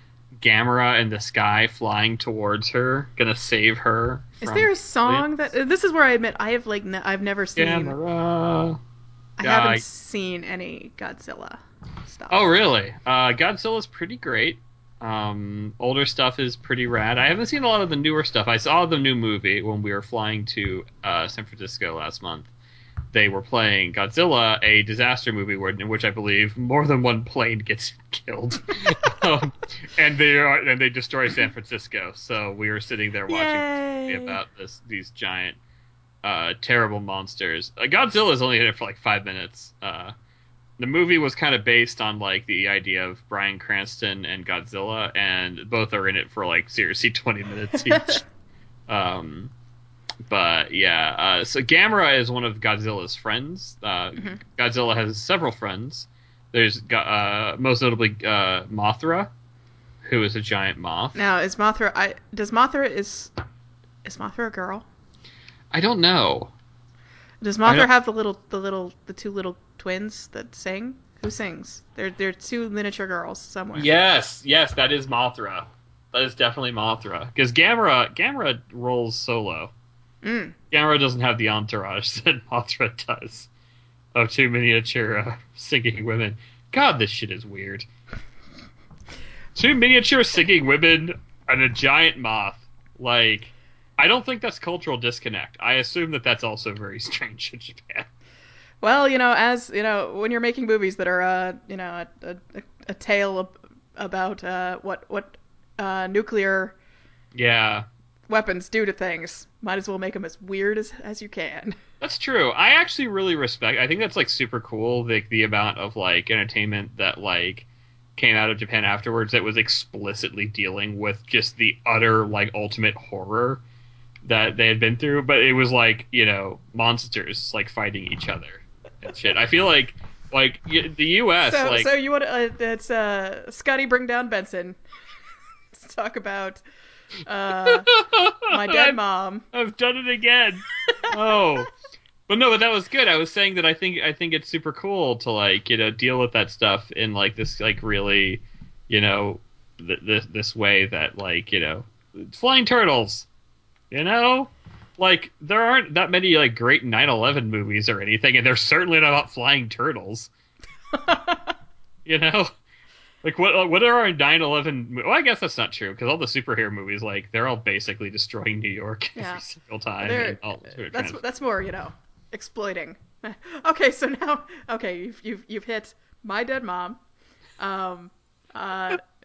Gamera in the sky flying towards her, gonna save her. Is from there a song that uh, this is where I admit I have like n I've never seen Gamera? I Yeah, haven't I- seen any Godzilla. stuff. Oh, really? Uh, Godzilla's pretty great. Um, older stuff is pretty rad. I haven't seen a lot of the newer stuff. I saw the new movie when we were flying to uh, San Francisco last month. They were playing Godzilla, a disaster movie where, in which I believe more than one plane gets killed, um, and they are and they destroy San Francisco. So we were sitting there watching this movie Yay. about this these giant, uh, terrible monsters. Uh, Godzilla's only in it for like five minutes. Uh, the movie was kind of based on like the idea of Brian Cranston and Godzilla, and both are in it for like seriously twenty minutes each. um, but yeah, uh, so Gamera is one of Godzilla's friends. Uh, Mhm. Godzilla has several friends. There's Go- uh, most notably uh, Mothra, who is a giant moth. Now is Mothra? I does Mothra is is Mothra a girl? I don't know. Does I Mothra don't- have the little the little the two little twins that sing? Who sings? They're they're two miniature girls somewhere. Yes, yes, that is Mothra. That is definitely Mothra because Gamera Gamera rolls solo. Mm. Gamera doesn't have the entourage that Mothra does Oh, of two miniature uh, singing women. God, this shit is weird. Two miniature singing women and a giant moth. Like, I don't think that's cultural disconnect. I assume that that's also very strange in Japan. Well, you know, as you know, when you're making movies that are, uh, you know, a, a, a tale ab- about uh, what what uh, nuclear Yeah, weapons do to things, might as well make them as weird as as you can. that's true. I actually really respect. I think that's like super cool. Like the amount of like entertainment that like came out of Japan afterwards that was explicitly dealing with just the utter like ultimate horror that they had been through, but it was like you know monsters like fighting each other and shit. I feel like like y- the U.S. so, like so you want to? Uh, that's uh, Scotty, bring down Benson. Let's talk about uh, my dead I've- mom. I've done it again. oh. But no, but that was good. I was saying that I think I think it's super cool to like, you know, deal with that stuff in like this like really, you know, th- this this way that like, you know, flying turtles, you know, like there aren't that many like great 9/11 movies or anything and they're certainly not about flying turtles, you know. Like what uh, what are our 9/11 mo- well, I guess that's not true because all the superhero movies like they're all basically destroying New York Yeah. every single time. They're- and all- sort of Uh, that's that's more you know exploiting okay so now okay you've you've, you've hit my dead mom um uh